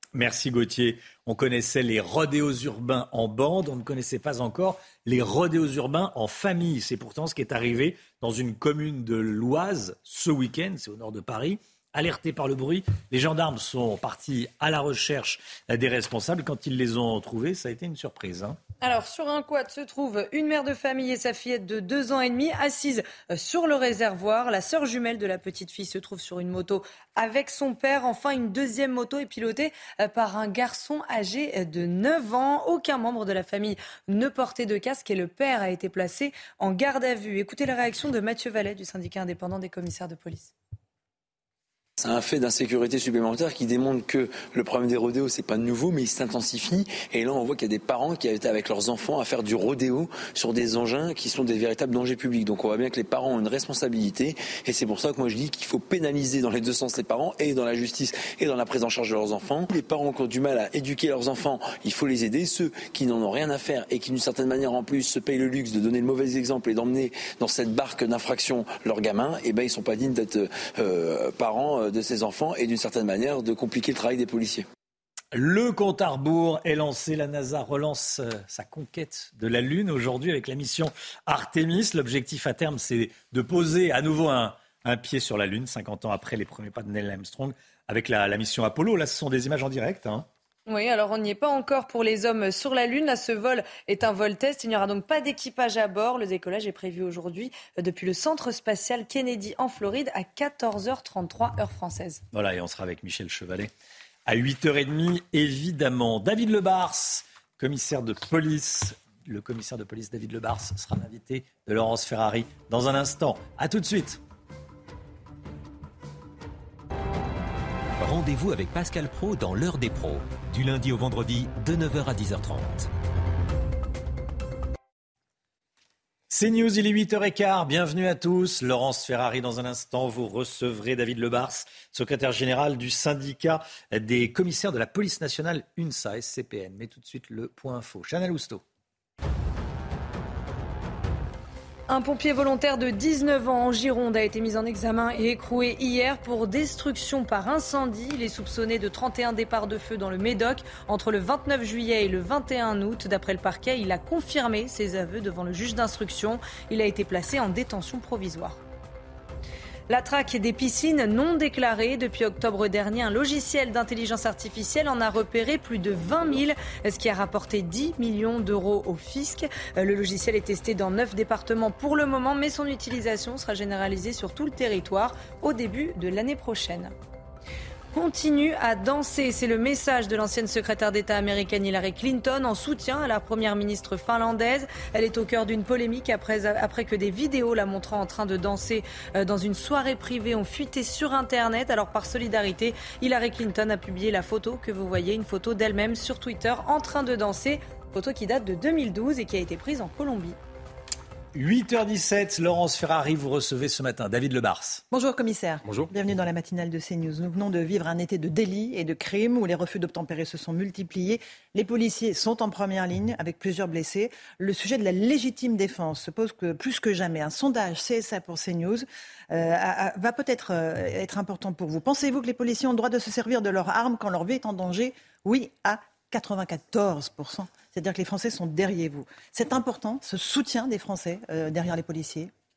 Merci Gauthier. On connaissait les rodéos urbains en bande, on ne connaissait pas encore les rodéos urbains en famille. C'est pourtant ce qui est arrivé dans une commune de l'Oise ce week-end, c'est au nord de Paris. Alertés par le bruit. Les gendarmes sont partis à la recherche des responsables. Quand ils les ont trouvés, ça a été une surprise. Hein. Alors, sur un quad se trouve une mère de famille et sa fillette de deux ans et demi assises euh, sur le réservoir. La sœur jumelle de la petite fille se trouve sur une moto avec son père. Enfin, une deuxième moto est pilotée euh, par un garçon âgé euh, de 9 ans. Aucun membre de la famille ne portait de casque et le père a été placé en garde à vue. Écoutez la réaction de Mathieu Vallet du syndicat indépendant des commissaires de police. C'est un fait d'insécurité supplémentaire qui démontre que le problème des rodéos, c'est pas nouveau, mais il s'intensifie. Et là, on voit qu'il y a des parents qui été avec leurs enfants à faire du rodéo sur des engins qui sont des véritables dangers publics. Donc on voit bien que les parents ont une responsabilité. Et c'est pour ça que moi je dis qu'il faut pénaliser dans les deux sens les parents, et dans la justice, et dans la prise en charge de leurs enfants. Les parents qui ont du mal à éduquer leurs enfants, il faut les aider. Ceux qui n'en ont rien à faire et qui d'une certaine manière en plus se payent le luxe de donner le mauvais exemple et d'emmener dans cette barque d'infraction leurs gamins, eh ben ils sont pas dignes d'être euh, parents euh, de ces enfants et d'une certaine manière de compliquer le travail des policiers. Le compte à rebours est lancé. La NASA relance euh, sa conquête de la Lune aujourd'hui avec la mission Artemis. L'objectif à terme, c'est de poser à nouveau un, pied sur la Lune, 50 ans après les premiers pas de Neil Armstrong, avec la, mission Apollo. Là, ce sont des images en direct. Hein. Oui, alors on n'y est pas encore pour les hommes sur la Lune. ce vol est un vol test. Il n'y aura donc pas d'équipage à bord. Le décollage est prévu aujourd'hui euh, depuis le centre spatial Kennedy en Floride à 14h33 heure française. Voilà, et on sera avec Michel Chevalet à 8h30, évidemment. David Lebars, commissaire de police. Le commissaire de police David Lebars sera l'invité de Laurence Ferrari dans un instant. A tout de suite. Rendez-vous avec Pascal Pro dans l'heure des pros, du lundi au vendredi de 9h à 10h30. C'est News, il est 8h15. Bienvenue à tous. Laurence Ferrari, dans un instant, vous recevrez David Lebars, secrétaire général du syndicat des commissaires de la police nationale UNSA SCPN. Mais tout de suite, le point info. Chanel Housteau. Un pompier volontaire de 19 ans en Gironde a été mis en examen et écroué hier pour destruction par incendie. Il est soupçonné de 31 départs de feu dans le Médoc entre le 29 juillet et le 21 août. D'après le parquet, il a confirmé ses aveux devant le juge d'instruction. Il a été placé en détention provisoire. La traque des piscines non déclarées. Depuis octobre dernier, un logiciel d'intelligence artificielle en a repéré plus de 20 000, ce qui a rapporté 10 millions d'euros au fisc. Le logiciel est testé dans neuf départements pour le moment, mais son utilisation sera généralisée sur tout le territoire au début de l'année prochaine continue à danser. C'est le message de l'ancienne secrétaire d'État américaine Hillary Clinton en soutien à la première ministre finlandaise. Elle est au cœur d'une polémique après, après que des vidéos la montrant en train de danser euh, dans une soirée privée ont fuité sur Internet. Alors par solidarité, Hillary Clinton a publié la photo que vous voyez, une photo d'elle-même sur Twitter en train de danser. Photo qui date de 2012 et qui a été prise en Colombie. 8h17, Laurence Ferrari, vous recevez ce matin David Lebars. Bonjour commissaire. Bonjour. Bienvenue dans la matinale de CNews. Nous venons de vivre un été de délits et de crimes où les refus d'obtempérer se sont multipliés. Les policiers sont en première ligne avec plusieurs blessés. Le sujet de la légitime défense se pose que, plus que jamais. Un sondage CSA pour CNews euh, va peut-être euh, être important pour vous. Pensez-vous que les policiers ont le droit de se servir de leurs armes quand leur vie est en danger? Oui, à 94%. C'est-à-dire que les Français sont derrière vous. C'est important, ce soutien des Français euh, derrière les policiers